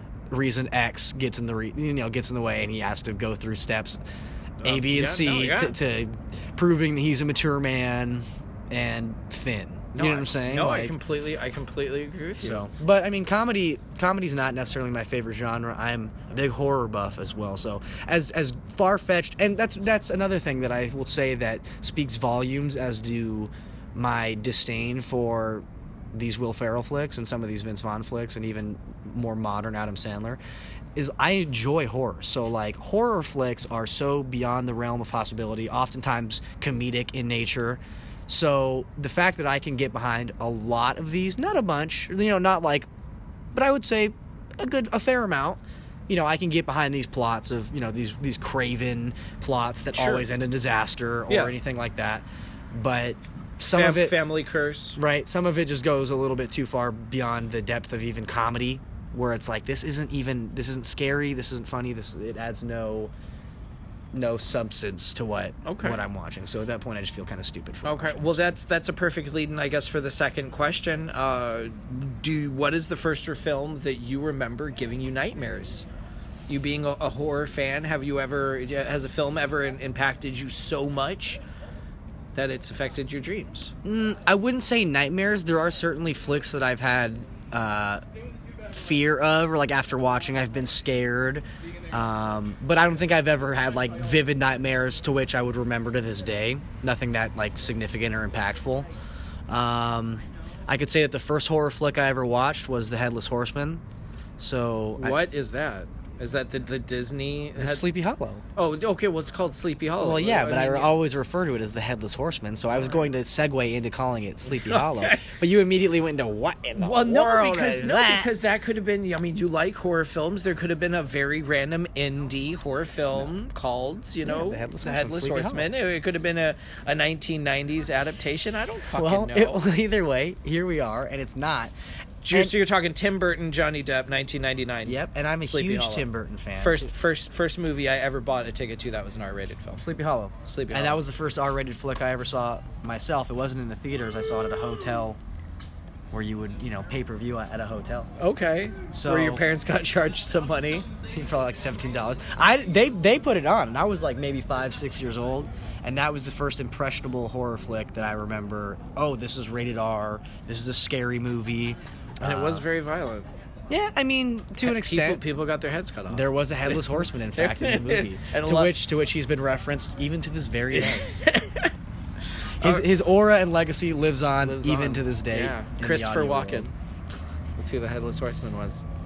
reason X gets in the re, you know gets in the way, and he has to go through steps. A, B, and yeah, C no, yeah. to, to proving that he's a mature man and Finn. you know what I- I'm saying? No, I Like, completely, I completely agree with you. So, but I mean, comedy comedy's not necessarily my favorite genre. I'm a big horror buff as well. So, as as far fetched, and that's that's another thing that I will say that speaks volumes as do my disdain for these Will Ferrell flicks and some of these Vince Vaughn flicks, and even more modern Adam Sandler. Is I enjoy horror. So, like, horror flicks are so beyond the realm of possibility, oftentimes comedic in nature. So the fact that I can get behind a lot of these, not a bunch, you know, not like, but I would say a good, a fair amount. You know, I can get behind these plots of you know these these craven plots that Sure. always end in disaster or Yeah. anything like that. But some Fam- of it, family curse. right? Some of it just goes a little bit too far beyond the depth of even comedy, where it's like this isn't even this isn't scary, this isn't funny, this it adds no no substance to what Okay. what I'm watching. So at that point, I just feel kind of stupid for Okay, watching. well that's that's a perfect lead, in, I guess, for the second question. Uh, do what is the first film that you remember giving you nightmares? You being a, a horror fan, have you ever has a film ever in, impacted you so much that it's affected your dreams? I wouldn't say nightmares. There are certainly flicks that I've had uh, fear of, or like after watching, I've been scared. Um, but I don't think I've ever had like vivid nightmares to which I would remember to this day. Nothing that like significant or impactful. Um, I could say that the first horror flick I ever watched was The Headless Horseman. So I- What is that? Is that the, the Disney? Mm. The had- Sleepy Hollow. oh, okay. Well, it's called Sleepy Hollow. Well, yeah, but I, mean, always refer to it as the Headless Horseman, so I was going to segue into calling it Sleepy Hollow. But you immediately went into what in the Well, no, world because is no, that? because that could have been. I mean, you like horror films. There could have been a very random indie horror film called, you know, The Headless The Horseman, Headless Sleepy Horseman. It, it could have been a, a 1990s adaptation. I don't fucking well, know. it- well, either way, here we are, and it's not. so, you're, And- so you're talking Tim Burton, Johnny Depp, 1999. yep, and I'm a Sleepy huge Hollow. Tim Burton fan. First, first, first movie I ever bought a ticket to that was an R-rated film. Sleepy Hollow. Sleepy and that Hollow. was the first R-rated flick I ever saw myself. It wasn't in the theaters. I saw it at a hotel, where you would, you know, pay-per-view at a hotel. Okay, So- where your parents got charged some money. Seemed for like seventeen dollars. I they they put it on, and I was like maybe five six years old, and that was the first impressionable horror flick that I remember. Oh, this is rated R. This is a scary movie. Uh, And it was very violent. Yeah, I mean to an People, extent. people got their heads cut off. There was a headless horseman, in fact, in the movie, And a to lot- which to which he's been referenced even to this very day. His, his aura and legacy lives on Lives even on. to this day. Yeah. in the Christopher audio Walken. world. That's who the headless horseman was.